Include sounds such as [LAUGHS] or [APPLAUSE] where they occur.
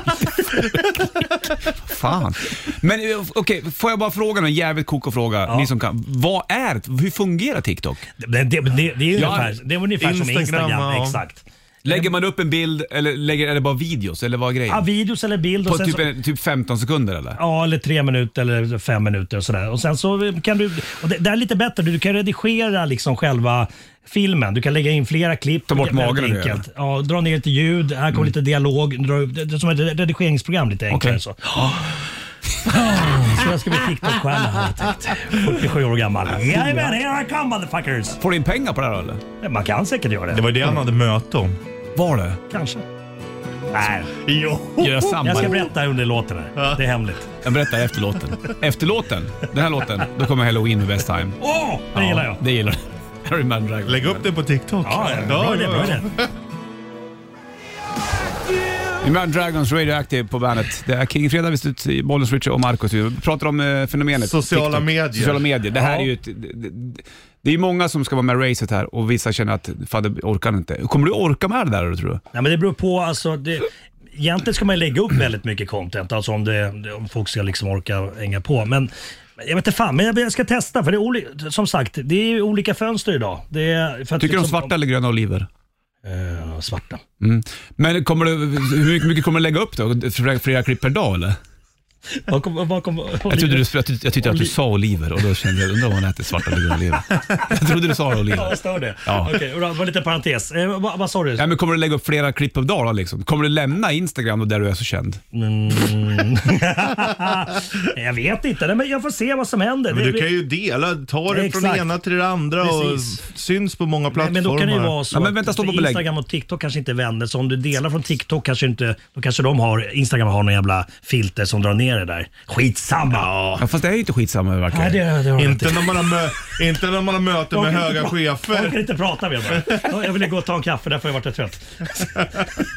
Fan. Men eh, okej, får jag bara fråga en jävligt koko fråga, ni som kan. Vad är, hur fungerar TikTok? Det, det, det, det är ungefär, det är ungefär som Instagram, Instagram. ja. Exakt. Lägger man upp en bild eller lägger, är det bara videos eller vad är grejen? Ja, videos eller bild. På Och sen typ, så, en, typ 15 sekunder eller? ja, eller tre minuter eller fem minuter och sådär. Och sen så kan du, och det, det här är lite bättre, du kan redigera liksom själva filmen. Du kan lägga in flera klipp. Ta bort väldigt magen och det, enkelt. Ja, dra ner lite ljud, här kommer lite dialog. Dra, det, det är som ett redigeringsprogram lite enklare. Okej. Så. så jag ska bli TikTok-stjärna har jag tänkt. 47 år gammal. Jajamän, here I come motherfuckers! Får du in pengar på det här eller? Man kan säkert göra det. Det var det han hade möte om. Var det? Kanske. Nej. Jo. Gör jag samma? Jag ska berätta hur det låter. Här. Det är hemligt. Jag berättar efter låten. Efter låten, den här låten, då kommer Halloween med Best Time. Åh! det gillar jag. Det gillar du. [LAUGHS] Harry Mandrag. Lägg upp det på TikTok. Ja, ja, bra idé. Bra idé. Imran Dragons Radioactive på bandet. Det är King Fredag, vi sitter Bollens Richie och Marcus. Vi pratar om eh, fenomenet Sociala medier. Sociala medier. Det här Ja. är ju ett, det- det, det är många som ska vara med i racet här och vissa känner att fan, det orkar inte. Kommer du orka med det där tror du? Nej, men det beror på. Alltså, det, egentligen ska man ju lägga upp väldigt mycket content, alltså om, det, om folk ska liksom orka hänga på. Men jag vet inte fan, men jag, jag ska testa. För det är oli, som sagt, det är ju olika fönster idag. Det är, för att Tycker du om liksom- svarta eller gröna oliver? Eh, svarta. Men kommer du, hur mycket- mycket kommer du lägga upp då? Flera, flera klipp per dag eller? Bakom, bakom, Jag, trodde du, jag, tyckte- jag tyckte att du Oli- sa oliver och då kände jag, undrar om han äter svarta eller gröna oliver. Jag trodde du sa Ja, oliver. jag stör det. Ja. Okej, och det var lite parentes. Eh, vad, vad sa du? Ja, men kommer du lägga upp flera klipp per dag då, liksom? Kommer du lämna Instagram och där du är så känd? jag vet inte, Mm. [LAUGHS] Nej, men jag får se vad som händer. Men Det- du kan ju dela, ta det från Exakt. ena till det andra och Precis. syns på många Nej, plattformar. Men då kan det ju vara så Ja, men att- vänta, stå för på belägg. Instagram och TikTok kanske inte är vänner, så om du delar från TikTok kanske inte, då kanske de har, Instagram har någon jävla filter som drar ner det där. Skitsamma! Ja, fast det är ju inte skitsamma verkar Nej, det, det. det har Inte när man har, mö inte när man har möte med höga Jag kan chefer. inte prata med mig. Jag ville gå och ta en kaffe, därför har jag varit trött.